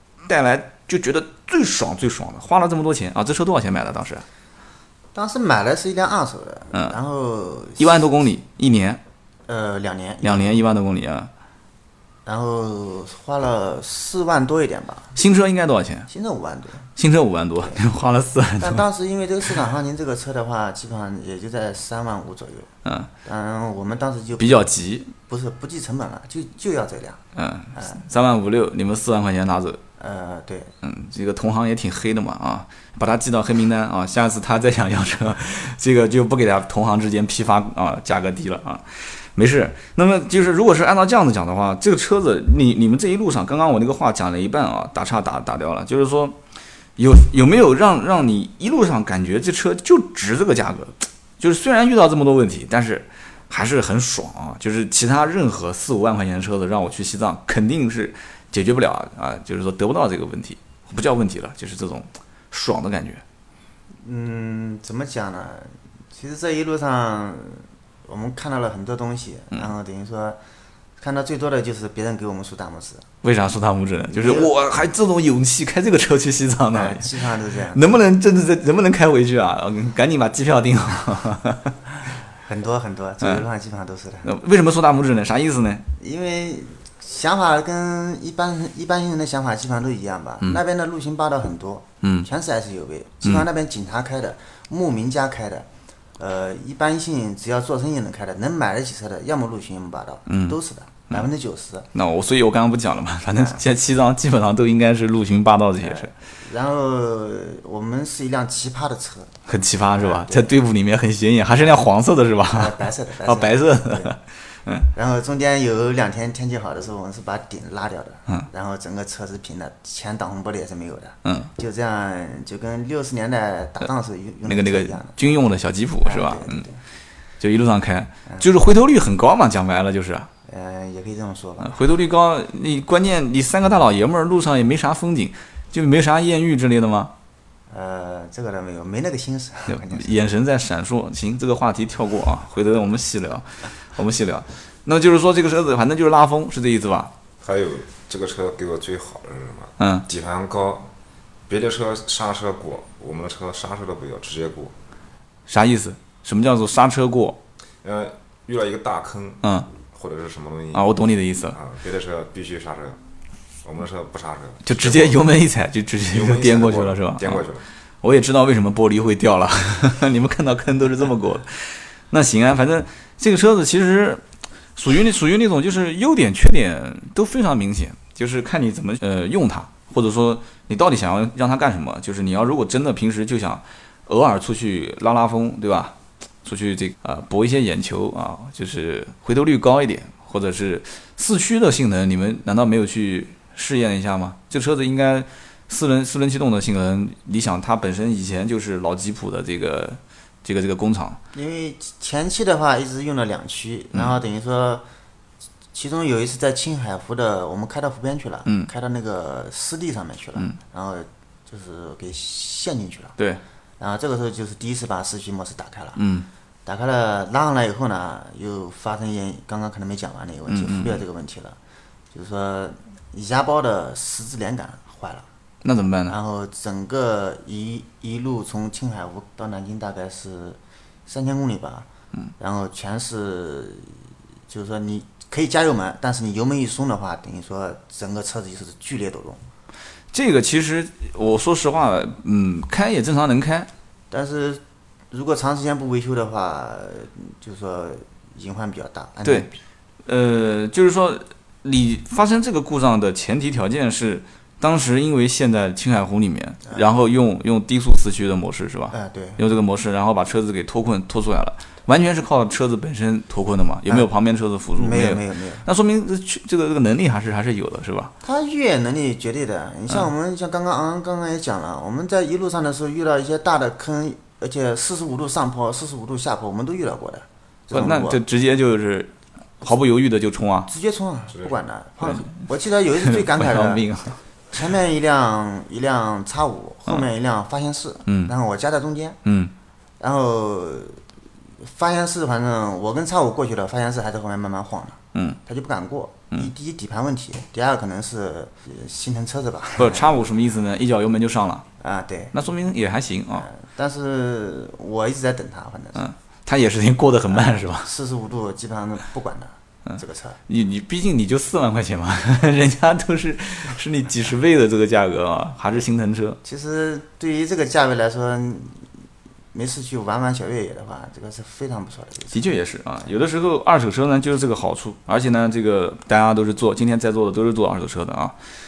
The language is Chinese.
带来就觉得最爽最爽的，花了这么多钱啊！这车多少钱买的？当时当时买的是一辆二手的，嗯然后一万多公里，一年呃两年，两年一万多公里啊！然后花了四万多一点吧，新车应该多少钱？现在五万多。新车五万多， 花了四万多。但当时因为这个市场行情，这个车的话，基本上也就在三万五左右。嗯，嗯，我们当时就比较急，不是不计成本了，就就要这辆。嗯，三万五六，你们四万块钱拿走，呃，对，嗯，这个同行也挺黑的嘛啊，把他记到黑名单啊，下次他再想要车， 这个就不给他同行之间批发啊，价格低了啊，没事。那么就是如果是按照这样子讲的话，这个车子你你们这一路上，刚刚我那个话讲了一半啊，打岔打打掉了，就是说有有没有让让你一路上感觉这车就值这个价格？就是虽然遇到这么多问题，但是还是很爽啊！就是其他任何四五万块钱的车子让我去西藏，肯定是解决不了啊啊，就是说得不到这个问题，不叫问题了，就是这种爽的感觉。嗯怎么讲呢？其实这一路上我们看到了很多东西，然后等于说看到最多的就是别人给我们竖大拇指，为啥竖大拇指呢？就是我还这种勇气开这个车去西藏呢哎，，基本上都是这样，能不能真的在能不能开回去啊？赶紧把机票订 好。很多很多，这一路上基本上都是的。那为什么竖大拇指呢？啥意思呢？因为想法跟一般一般人的想法基本上都一样吧。那边的陆巡霸道很多，嗯全是 SUV，基本上那边警察开的、牧民家开的，呃，一般性只要做生意能开的、能买得起车的，要么陆巡，要么霸道，嗯，都是的，百分之九十。那我所以，我刚刚不讲了哎嘛，反正现在西藏基本上都应该是陆巡霸道这些车，然后我们是一辆奇葩的车，很奇葩是哎吧？在队伍里面很显眼，还是辆黄色的是呃吧？白色的，啊，白色对的，嗯然后中间有两天天气好的时候，我们是把顶拉掉的，然后整个车是平的，前挡风玻璃也是没有的，嗯，就这样就跟六十年代打仗时候用用那个那的车个一样的，军用的小吉普哎是吧？对嗯对，对，就一路上开，就是回头率很高嘛，讲白了就是，啊呃，也可以这么说呃吧，回头率高，你关键你三个大老爷们儿路上也没啥风景，就没啥艳遇之类的吗？呃，这个倒没有，没那个心思，啊关键是，眼神在闪烁。行，这个话题跳过啊，回头我们细聊，我们细聊。那么就是说这个车子反正就是拉风，是这意思吧？还有这个车给我最好的是什么？嗯，底盘高，别的车刹车过，我们的车刹车都不要，直接过。啥意思？什么叫做刹车过？呃，遇到一个大坑嗯或者是什么东西啊，我懂你的意思了，啊别的车必须刹车，我们的车不刹车，就直接油门一踩就直接油门一颠踩过就去了是吧？啊嗯颠过去了。我也知道为什么玻璃会掉了， 你们看到坑都是这么过的。那行啊，反正这个车子其实属于那属于那种就是优点缺点都非常明显，就是看你怎么呃用它，或者说你到底想要让它干什么。就是你要如果真的平时就想偶尔出去拉拉风，对吧？出去这呃博一些眼球啊，就是回头率高一点，或者是四驱的性能，你们难道没有去试验一下吗？这车子应该四轮四轮驱动的性能，理想它本身以前就是老吉普的这个这个这个工厂，因为前期的话一直用了两驱，嗯然后等于说。其中有一次在青海湖的，我们开到湖边去了，嗯开到那个湿地上面去了，然后就是给陷进去了。对，然后啊这个时候就是第一次把四驱模式打开了，嗯打开了拉上来以后呢，又发生一件刚刚可能没讲完的一个问题，忽略这个问题了，就是说牙包的十字连杆坏了，那怎么办呢？然后整个一一路从青海湖到南京大概是三千公里吧，然后全是就是说你可以加油门，但是你油门一松的话，等于说整个车子就是剧烈抖动。这个其实我说实话，嗯，开也正常能开，但是如果长时间不维修的话，呃就是说隐患比较大。安全对呃，就是说你发生这个故障的前提条件是。当时因为陷在青海湖里面，然后用用低速四驱的模式是吧？哎、对，用这个模式，然后把车子给脱困脱出来了，完全是靠车子本身脱困的嘛？有没有旁边车子辅助？嗯没嗯有有没有没有，那说明这这个这个能力还是还是有的，是吧？他越野能力绝对的。你嗯像我们、像刚刚昂刚刚也讲了，我们在一路上的时候遇到一些大的坑，而且四十五度上坡、四十五度下坡，我们都遇到过的。这不哦种，那路啊就直接就是毫不犹豫的就冲啊，直接冲啊，接不管的。碰我记得有一次最感 慨碰上的，病啊，前面一辆一辆叉五，后面一辆发现式，嗯然后我夹在中间，嗯，然后发现是反正我跟叉五过去了，发现是还在后面慢慢晃呢。嗯，他就不敢过。一第一底盘问题，第二可能是呃心疼车子吧。不是叉五什么意思呢？一脚油门就上了，啊，对。那说明也还行啊。但是我一直在等他，反正是他也是已经过得很慢是吧？四十五度基本上不管嗯的这个车。你你毕竟你就四万块钱嘛， 人家都是是你几十倍的这个价格啊，还是心疼车。其实对于这个价位来说，没事去玩玩小越野的话，这个是非常不错的一个车。的确也是啊，有的时候二手车呢就是这个好处，而且呢，这个大家都是做今天在座的都是做二手车的啊，